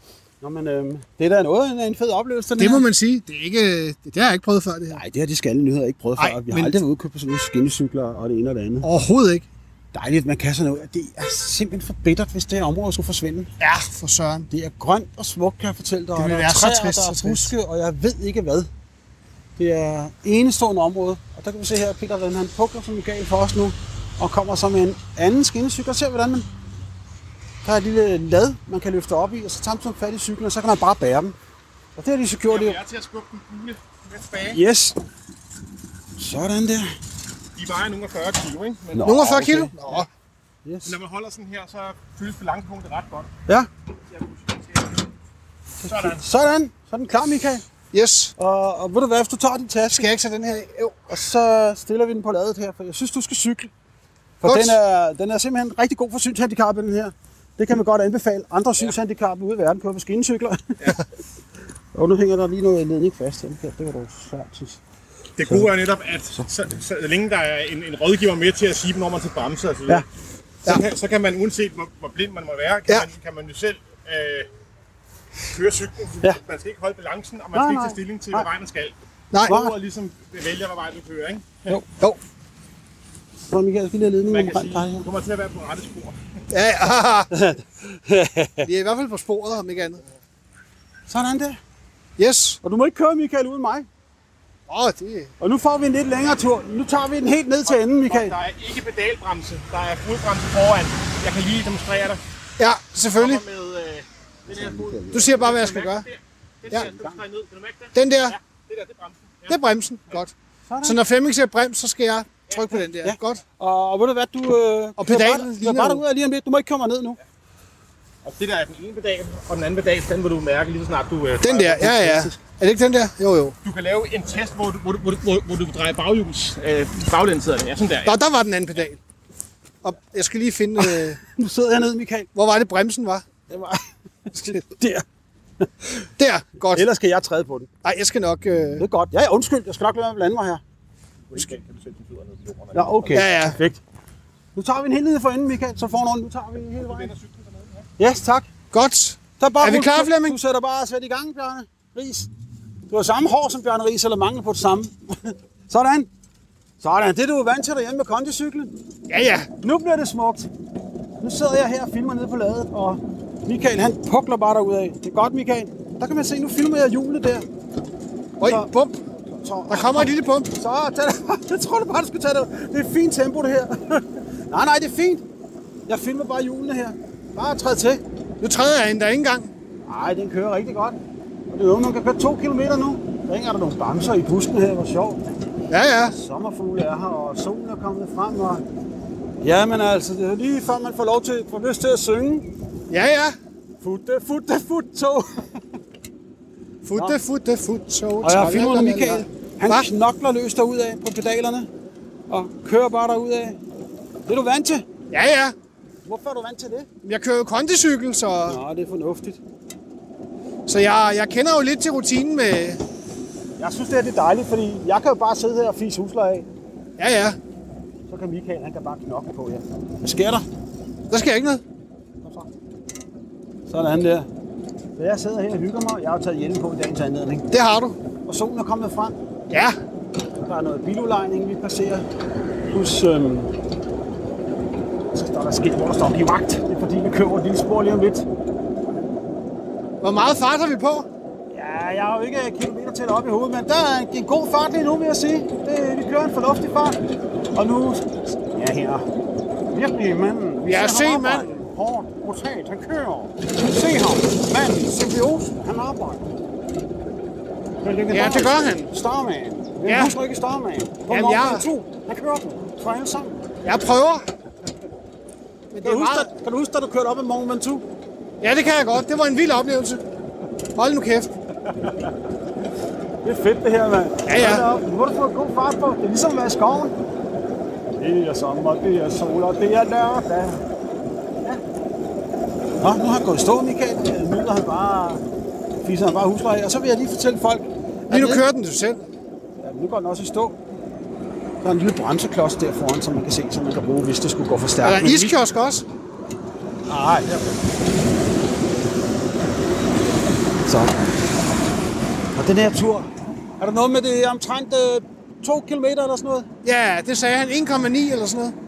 Nå, men øhm, det er da noget af en fed oplevelse, den det her. må man sige. Det, er ikke, det, det har jeg ikke prøvet før, det her. Nej, det har de skalle nyheder ikke prøvet Ej, før. Vi har men- aldrig været ude på sådan nogle skinnecykler og det ene og det andet. Overhovedet ikke. Dejligt, man kan sådan noget. Det er simpelthen for bittert, hvis det her område skulle forsvinde. Ja, for søren. Det er grønt og smukt, kan jeg fortælle dig. Det ville og der er være så træer, trist, der er så trist. buske, og jeg ved ikke hvad. Det er enestående område. Og der kan vi se her, at Peter den, han pukler som en gal for os nu. Og kommer så med en anden skinnecykel. Og ser, hvordan man... Der er et lille lad, man kan løfte op i, og så tager man sådan fat i cyklen, og så kan man bare bære dem. Og det har de så gjort. Jeg Det. er til at skubbe den gule med tilbage. Yes. Sådan der. De vejer nogle af 40 kilo, ikke? Men Nå, Nogle af 40 okay. kilo? Nå, Yes. når man holder sådan her, så fyldes balancepunktet ret godt. Ja, Sådan. sådan. Så er den klar, Michael. yes. Og, og ved du hvad, hvis du tager din taske, Skal jeg ikke tage den her? af? Jo. og så stiller vi den på ladet her, for jeg synes, du skal cykle. For Godt. den er, den er simpelthen rigtig god for synshandicappede, den her. Det kan man godt anbefale. Andre synshandicappede ude i verden kører på skinnecykler. Ja. og nu hænger der lige noget ledning fast. her, Michael. Det var dog svært. synes jeg. Det gode er netop, at så, så, så længe der er en, en rådgiver med til at sige, når man skal bremse og så videre, Ja. så, kan, så kan man, uanset hvor, hvor blind man må være, kan, Ja. ja. man, kan man jo selv øh, køre cyklen. Ja. Ja. Man skal ikke holde balancen, og man Nej, skal ikke nej. tage stilling til, Nej. hvad vej man skal. Nej. Bordet ligesom vælger, hvad vej du kører, ikke? Jo. Så Michael, skal lige have ledningen Man kan omkring sige, dig du her. kommer til at være på rette spor. Ja, ja. haha. Vi er i hvert fald på sporet, om ikke andet. Sådan der. Yes. Og du må ikke køre, Michael, uden mig. Åh, oh, det... Og nu får vi en lidt længere tur. Nu tager vi den helt ned til enden, Og Michael. der er ikke pedalbremse, der er fodbremse foran. Jeg kan lige demonstrere dig. Ja, selvfølgelig. Kommer med øh, den her fod. Du siger bare, hvad jeg skal gøre. Den Ja. der, den træder ned. Kan du mærke det? Den der, Ja, det der, det er bremsen. det Ja. er bremsen. Godt. Så når Flemming siger brems, så skal jeg trykke på den der. Ja. Godt. Og, og ved du hvad, du øh, og pedalen bare, ligner bare jo- derude lige om lidt. Du må ikke køre mig ned nu. Og det der er den ene pedal, og den anden pedal, den vil du mærke lige så snart du... Øh, Den der, ja, ja. Er det ikke den der? Jo, jo. Du kan lave en test, hvor du, hvor du, hvor du, hvor, hvor du drejer baghjuls, øh, baglæns hedder det. Ja, sådan der. Nå, Ja. der var den anden pedal. Og jeg skal lige finde, øh, Nu sidder jeg ned, Michael. hvor var det bremsen var? Det var der. Der, godt. Ellers skal jeg træde på den. Nej, jeg skal nok... Øh, Det er godt. Ja, ja, undskyld. Jeg skal nok lade være med at blande mig her. Kan du sætte dine fødder ned til jorden? Ja, okay. ja, ja. Perfekt. Nu tager vi den helt ned for enden, Michael. Så får nogen. Nu tager vi den hele vejen. Yes, tak. Godt. Der bare Er vi husk- klar, Flemming? Du sætter bare svært i gang, Bjarne Ries. Du har samme hår som Bjarne Ries, eller mangel på det samme. Sådan. Sådan. Det er du jo vant til derhjemme med kondicyklen. Ja, ja. Nu bliver det smukt. Nu sidder jeg her og filmer nede på ladet, og Michael han pukler bare derudad. Det er godt, Michael. Der kan man se, nu filmer jeg hjulet der. Øj, Så- bump. Så, Der kommer et lille bump. Så tag det bare. Jeg tror du bare, du skulle tage det. Det er et fint tempo, det her. nej, nej, det er fint. Jeg filmer bare hjulene her. Bare træd til. Nu træder jeg hende der ikke engang. Nej, den kører rigtig godt. Og det er jo, man kan køre to kilometer nu. Der hænger der nogle bamser i busken her, hvor sjovt. Ja, ja. Sommerfugle er her, og solen er kommet frem. Og... Jamen altså, det er lige før man får lov til, får lyst til at synge. Ja, ja. Futte, futte, futte tog. Futte, futte, futte, så Og jeg har filmet med Michael. Han Hva? knokler løs derudad på pedalerne, og kører bare derudad. Det er du vant til. Ja, ja. Hvorfor er du vant til det? Jeg kører jo kondicykel, så, Nå, det er fornuftigt. så jeg, jeg kender jo lidt til rutinen med... Jeg synes, det er det er dejligt, fordi jeg kan jo bare sidde her og fise husler af. Ja, ja. Så kan Michael, han kan bare knokle på jer. Hvad sker der? Der sker ikke noget. Kom så. Sådan der. Så jeg sidder her og hygger mig, og jeg har jo taget hjelm på i dagens anledning. Det har du. Og solen er kommet frem. Ja. Der er noget biludlejning, vi passerer. Plus, øhm, så står der skilt, hvor der står i vagt. Det er fordi, vi kører over et lille spor lige om lidt. Hvor meget fart har vi på? Ja, jeg har jo ikke kilometer til op i hovedet, men der er en- en god fart lige nu, vil jeg sige. Det, vi kører en fornuftig fart. Og nu, ja her. Virkelig manden. Vi Ja, se ham manden. arbejde. Hårdt, brutalt, han kører. Se ham. Manden, symbiosen, han arbejder. Det er Ja, det gør han. Starman. Jeg Ja. ja. husker ikke Starman. På Jamen, Jamen, jeg... jeg- 2. Han kører den. Fra alle sammen. Jeg prøver. Men det Kan er du, huske, meget... da, kan du huske, da du kørte op ad Mont Ventoux? Ja, det kan jeg godt. Det var en vild oplevelse. Hold nu kæft. Det er fedt det her, mand. Ja, ja. Hold da op. Nu har du fået god fart på. Det er ligesom at være i skoven. Det er sommer, det er sol, og det er lørdag. Ja. Nå, nu har han gået i stå, Michael. Nu er han bare... Fiser han bare husleje. Og så vil jeg lige fortælle folk... Lige nu at- kører den du selv. Ja, nu går den også i stå. Der er en lille bremseklods der foran, som man kan se, som man kan bruge, hvis det skulle gå for Er stærkt. der Men vi- iskiosk også? Nej, der. Så. Og den her tur, er der noget med det er omtrent 2 km eller sådan noget? Ja, det sagde han. 1,9 eller sådan noget.